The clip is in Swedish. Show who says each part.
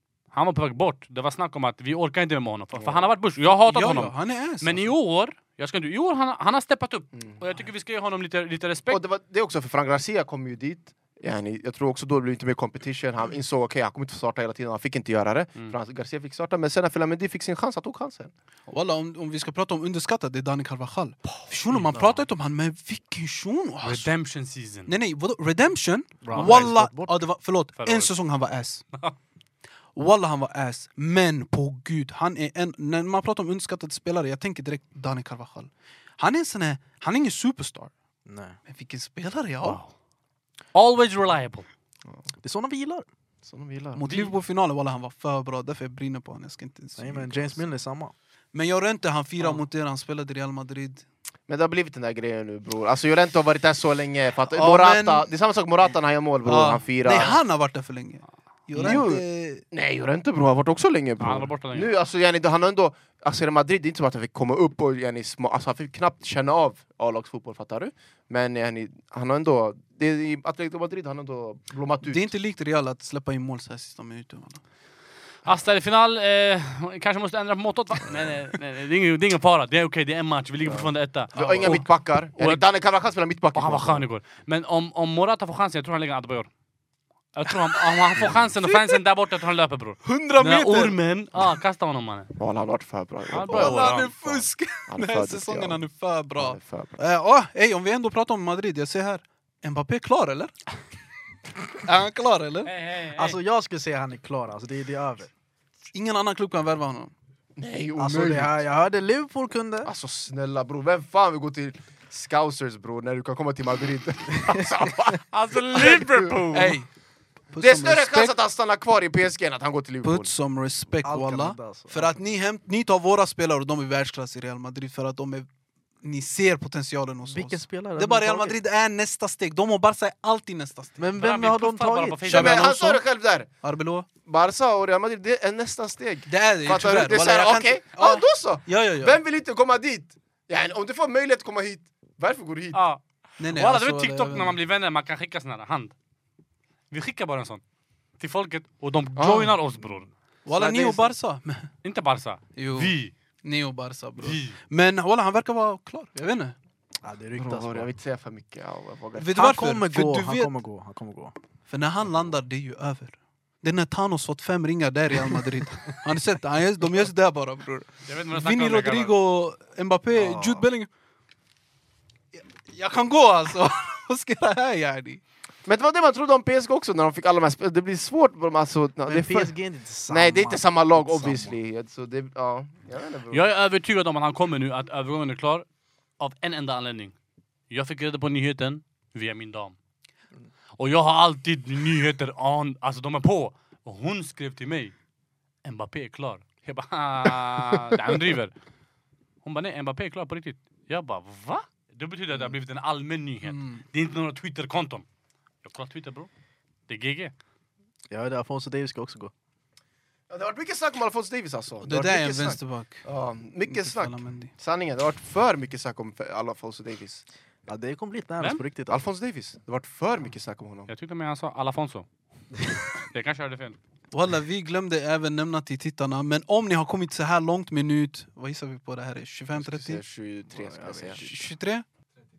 Speaker 1: Han var på väg bort. Det var snack om att vi orkar inte med honom. För, för han har varit Bush. Jag har hatat
Speaker 2: Ja,
Speaker 1: honom.
Speaker 2: ja, han är ass.
Speaker 1: Men i
Speaker 2: alltså.
Speaker 1: år, jag ska inte, i år han, han har steppat upp.
Speaker 3: Mm.
Speaker 1: Och jag tycker vi ska ge honom lite, lite respekt.
Speaker 3: Och det, var, det är också för Frank Garcia kom ju dit Yani, jag tror också då det blev inte mer competition. Han insåg okej, han kommer inte få starta hela tiden. Han fick inte göra det. För han, Garcia fick starta, men sen när Filamendi fick sin chans, han tog chansen.
Speaker 2: Walla, om, om vi ska prata om underskattat, det är Dani Carvajal. Shuno, man pratar inte om han, men vilken shuno alltså.
Speaker 1: Redemption season.
Speaker 2: Nej nej, vadå? Redemption?
Speaker 4: Bra. Han
Speaker 2: Walla,
Speaker 4: har ju gått
Speaker 2: ja, det var, förlåt,
Speaker 1: Förra
Speaker 2: en
Speaker 1: året.
Speaker 2: säsong han var ass. Walla han var ass, men på gud, han är en... När man pratar om underskattade spelare, jag tänker direkt Dani Carvajal. Han är en sån här, han är ingen superstar.
Speaker 4: Nej.
Speaker 2: Men vilken spelare jag har!
Speaker 1: Always reliable.
Speaker 4: Det är såna vi gillar.
Speaker 3: Som de gillar.
Speaker 2: Mot Liverpool-finalen, walla han var för bra, därför jag brinner på honom. Jag ska inte ens
Speaker 4: Nej,
Speaker 2: ljuga,
Speaker 4: men James
Speaker 2: alltså.
Speaker 4: Milner är samma.
Speaker 2: Men Llorente, han firar mot er, han spelade i Real Madrid.
Speaker 3: Men det har blivit den där grejen nu bror. Alltså Llorente har varit där så länge. För att
Speaker 2: Ja,
Speaker 3: Morata,
Speaker 2: men-
Speaker 3: Det är samma sak med Morata när han gör mål bror.
Speaker 2: Ja.
Speaker 3: Han firar.
Speaker 2: Ah, Nej, han har varit där för länge. Llorente...
Speaker 3: Nej, Llorente bror har varit också länge bror.
Speaker 1: Ja, han var borta länge.
Speaker 3: Nu, alltså, yani, han har ändå... Alltså i Madrid, det är inte som att han fick komma upp och... Yani, sma, alltså, han fick knappt känna av A-lagsfotboll, fattar du? Men yani, han har ändå... Det, är I Atletico Madrid har han ändå blommat ut.
Speaker 2: Det är inte likt Real att släppa in mål så här sista minuten. walla.
Speaker 1: Asta är i final. Eh, kanske måste ändra på måttet va? nej, nej, nej, nej, det är ingen, det är ingen fara. Det är okej, det är en match. Vi ligger fortfarande etta.
Speaker 3: Vi har inga
Speaker 1: Och-
Speaker 3: mittbackar. Yani,
Speaker 1: och-
Speaker 3: Danne Carvajal spelar mittback.
Speaker 1: Och han var skön igår. Men om, om Morata får chansen, jag tror han lägger en Adebayor. Jag tror han, om han får chansen och fansen där borta, jag tror han löper bror.
Speaker 2: 100
Speaker 1: Den där ormen, ah, kasta honom mannen.
Speaker 3: Ja, han har varit för bra.
Speaker 1: Han är bra.
Speaker 2: Walla, han är
Speaker 1: Han-
Speaker 2: fusk!
Speaker 3: Han är
Speaker 2: Den
Speaker 3: för
Speaker 2: här
Speaker 3: duktig,
Speaker 2: säsongen,
Speaker 3: ja.
Speaker 2: han är för bra.
Speaker 3: Han är för bra.
Speaker 2: Eh, åh, ey, om vi ändå pratar om Madrid, jag ser här. Mbappé är klar eller? är han klar eller?
Speaker 1: Hey, hey, hey.
Speaker 4: Alltså jag skulle säga han är klar, alltså, det, det är över.
Speaker 2: Ingen annan klubb kan värva honom.
Speaker 3: Nej,
Speaker 4: Alltså, det
Speaker 3: omöjligt.
Speaker 4: här, jag hörde Liverpool kunde.
Speaker 3: Alltså snälla bror, vem fan vill gå till Scousers bror när du kan komma till Madrid? Alltså,
Speaker 1: alltså Liverpool!
Speaker 2: Ey, put
Speaker 3: det är
Speaker 2: some
Speaker 3: större chans
Speaker 2: respect-
Speaker 3: att han stannar kvar i PSG än att han går till Liverpool.
Speaker 2: Put some respect
Speaker 4: Allt kan
Speaker 2: walla.
Speaker 4: hända, alltså.
Speaker 2: För att ni, hämt, ni tar våra spelare och de är världsklass i Real Madrid för att de är, ni ser potentialen hos
Speaker 4: Vilken
Speaker 2: oss.
Speaker 4: spelare?
Speaker 2: Det är bara Real Madrid är nästa steg, de och Barca är alltid nästa steg.
Speaker 4: Men
Speaker 1: Bara
Speaker 4: vem
Speaker 1: vi
Speaker 4: har de
Speaker 1: puffar bara
Speaker 4: tagit?
Speaker 1: på Facebook.
Speaker 3: Ja, men han
Speaker 2: Xabi
Speaker 3: sa det
Speaker 2: Alonso.
Speaker 3: själv där!
Speaker 2: Arbeloa?
Speaker 3: Barca och Real Madrid, det är nästa steg.
Speaker 2: Det är det,
Speaker 3: Fattar du?
Speaker 2: tyvärr.
Speaker 3: Det är
Speaker 2: Walla, jag
Speaker 3: såhär,
Speaker 2: kan
Speaker 3: okej,
Speaker 2: inte-
Speaker 3: ja då så!
Speaker 2: Ah! Ja, ja, ja.
Speaker 3: Vem vill inte komma dit? Ja, om du får möjlighet att komkomma hit, varför går du hit?
Speaker 1: Ah.
Speaker 2: Nej, nej,
Speaker 1: Walla,
Speaker 2: alltså,
Speaker 1: du vet TikTok
Speaker 2: jag
Speaker 1: när
Speaker 2: vet
Speaker 1: man blir vänner, man kan skicka sån här hand. Vi skickar bara en sån. Till folket, och de
Speaker 3: Ah.
Speaker 1: joinar oss bror.
Speaker 2: inte. Walla,
Speaker 3: Nej,
Speaker 2: ni
Speaker 3: det är
Speaker 2: och
Speaker 3: så-
Speaker 2: Barca.
Speaker 1: Inte Barca.
Speaker 2: Jo,
Speaker 1: Vi.
Speaker 2: ni och Barca bror.
Speaker 1: Vi.
Speaker 2: Men walla, han verkar vara klar. Jag vet inte.
Speaker 4: Ja, det
Speaker 3: Bror,
Speaker 4: ryktas.
Speaker 3: Jag vill
Speaker 4: bara.
Speaker 3: inte säga för mycket. Ja, jag vågar.
Speaker 2: Vet du
Speaker 4: Han
Speaker 2: varför?
Speaker 4: kommer
Speaker 2: för,
Speaker 4: gå,
Speaker 2: du
Speaker 4: han
Speaker 2: vet,
Speaker 4: kommer gå, han kommer gå.
Speaker 2: för när han landar, det är ju över. Det är när Thanos fått fem ringar där i Real Madrid. Har ni sett? Han gör, de gör sådär bara bror.
Speaker 1: Jag vet inte vad jag snackar
Speaker 2: Vinny
Speaker 1: om, jag kallar-
Speaker 2: Rodrigo, Mbappé,
Speaker 4: Ja.
Speaker 2: Jude Bellingham. Jag, jag kan gå alltså. Vad ska det här yani?
Speaker 3: Men det var det man trodde om PSG också när de fick alla de här spel. Det blir svårt. bror, Alltså, det är
Speaker 4: Men
Speaker 3: för...
Speaker 4: PSG är inte samma.
Speaker 3: Nej, det är inte samma lag
Speaker 4: Inte samma.
Speaker 3: obviously. Så det, ja. jag, vet inte, bror.
Speaker 1: Jag är övertygad om att han kommer nu, att övergången är klar. Av en enda anledning. Jag fick reda på nyheten via min dam. Och jag har alltid nyheter on, alltså de är på. Och hon skrev till mig. Mbappé är klar. Jag bara, "Ah, nej, hon driver. Hon bara, nej Mbappé är klar på riktigt. Jag bara, va? Det betyder att det har blivit en allmän nyhet.
Speaker 2: Mm.
Speaker 1: Det är inte några Twitterkonton. Jag kollar Twitter bro. Det är GG.
Speaker 4: Jag hörde Afonso Davies ska också gå.
Speaker 3: Ja, Det har varit mycket snack om Alphonse Davis alltså.
Speaker 2: Det
Speaker 3: har varit
Speaker 2: där är en
Speaker 3: mycket snack.
Speaker 2: vänsterback.
Speaker 3: Ja,
Speaker 2: Inte
Speaker 3: mycket snack.
Speaker 2: Falamendi.
Speaker 3: Sanningen, det har varit för mycket snack om Alphonse Davis.
Speaker 4: Ja, det kommer bli ett
Speaker 1: Vem?
Speaker 4: närmast på riktigt. alltså.
Speaker 3: Alphonse Davis, det har varit för mycket snack om honom.
Speaker 1: Jag tyckte mig han sa Alafonso. jag kanske hörde fel.
Speaker 2: Walla, vi glömde även nämna till tittarna, men om ni har kommit så här långt minut, vad gissar vi på det här är? 25,
Speaker 3: Jag skulle
Speaker 2: 30?
Speaker 3: säga 23 ska jag säga.
Speaker 2: 23?